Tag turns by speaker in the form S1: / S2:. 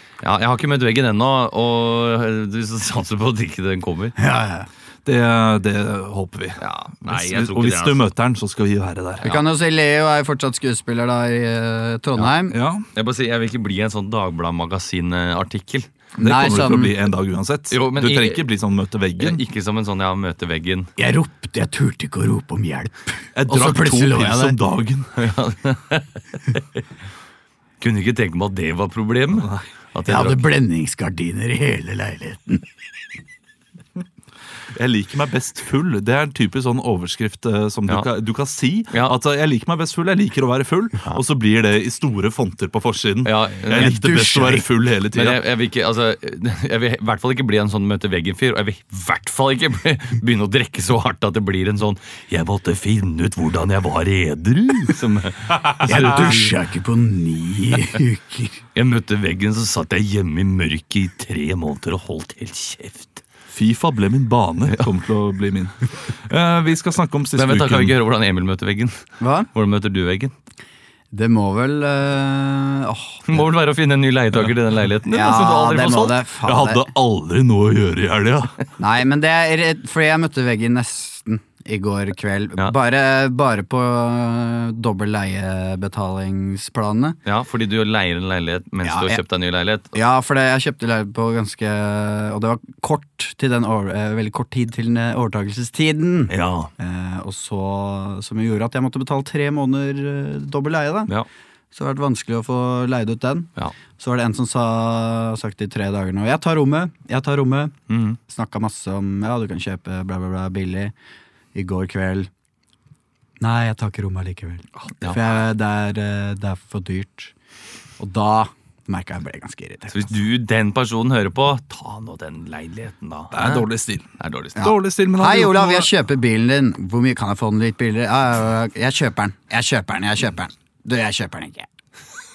S1: Ja, jeg har ikke møtt veggen ennå, og eh, du satser på at ikke den kommer.
S2: Det, det håper vi.
S1: Ja, nei,
S2: Hvis-
S1: jeg tror
S2: og
S1: ikke
S2: hvis
S1: det.
S2: du
S1: altså.
S2: møter den, så skal vi være der.
S3: Vi kan jo si Leo er fortsatt skuespiller da i eh, Trondheim.
S2: Ja,
S1: Jeg, bare sier, jeg vil ikke bli en sånn Dagblad-magasin-artikkel.
S2: Det kommer det
S3: Nei,
S2: til
S3: sånn-
S2: å bli en dag uansett.
S1: Jo, men
S2: du
S1: i-
S2: trenger ikke bli sånn møte veggen.
S1: Ikke som en sånn ja, møte veggen.
S3: Jeg ropte, jeg turte ikke å rope om hjelp.
S2: Jeg
S3: Og så
S2: drakk to
S3: plutselig lå jeg
S2: pils
S3: sånn- der.
S2: om dagen.
S1: Kunne ikke tenke meg at det var problemet. At jeg
S3: Jeg hadde
S1: drakk-
S3: blendingsgardiner i hele leiligheten.
S2: Jeg liker meg best full. Det er en typisk sånn overskrift eh, som du,
S1: Ja.
S2: kan, du kan si.
S1: Ja.
S2: At eh, jeg liker meg best full, jeg liker å være full. Og så blir det i store fonter på forsiden.
S1: Ja,
S2: jeg likte best å være full hele
S1: men
S2: tida.
S1: jeg, jeg, vil ikke, altså, jeg vil i hvert fall ikke bli en sånn møte veggen-fyr. Og jeg vil i hvert fall ikke bli, begynne å drikke så hardt at det blir en sånn 'jeg måtte finne ut hvordan jeg var edru'. Som,
S3: Jeg dusja ikke på ni uker.
S1: jeg møtte veggen, så satt jeg hjemme i mørket i tre måneder og holdt helt kjeft.
S2: Fifa ble min bane. Kommer til å bli min. Eh, vi skal snakke om siste
S1: Men vent, da kan vi
S2: uken.
S1: ikke høre hvordan Emil møter veggen.
S3: Hva?
S1: Hvordan møter du veggen?
S3: Det må vel eh, åh,
S1: Det må vel være å finne en ny leietaker til den leiligheten din?
S3: Ja,
S1: da, som du aldri
S3: det
S1: får
S3: må
S1: solgt.
S3: det.
S2: Jeg
S3: Faen,
S2: hadde
S3: det.
S2: aldri noe å gjøre i helga.
S3: Nei, men det er rett- fordi jeg møtte veggen nesten i går kveld.
S1: Ja.
S3: Bare, bare på øh, dobbel leiebetalingsplanene.
S1: Ja, fordi du leier en leilighet mens
S3: Ja,
S1: du har
S3: jeg-
S1: kjøpt deg en ny leilighet.
S3: Ja, for det, jeg kjøpte leilighet på ganske Og det var kort til den over, eh, veldig kort tid til den eh, overtakelsestiden.
S1: Ja.
S3: Eh, og så, som gjorde at jeg måtte betale tre måneder eh, dobbel leie. da
S1: Ja.
S3: Så det har vært vanskelig å få leid ut den.
S1: Ja.
S3: Så var det en som sa sagt i tre dager nå 'jeg tar rommet', 'jeg tar rommet'.
S1: Mhm.
S3: Snakka masse om 'ja, du kan kjøpe bla, bla, bla billig'. I går kveld Nei, jeg tar ikke rommet likevel.
S1: ja.
S3: For jeg, Ah, det, er, eh, det er for dyrt. Og da merka jeg ble ganske irritert. altså.
S1: Så hvis du, den personen, hører på, ta nå den leiligheten, da.
S2: Det er dårlig stil.
S1: Det er dårlig stil.
S2: Dårlig stil, men hadde
S3: Hei,
S2: gjort
S3: Olav,
S2: noe-
S3: jeg kjøper bilen din. Hvor mye kan jeg få den litt billigere? Ja, ja, ja, Jeg kjøper den. Jeg kjøper den, jeg kjøper den. Du, jeg kjøper den ikke.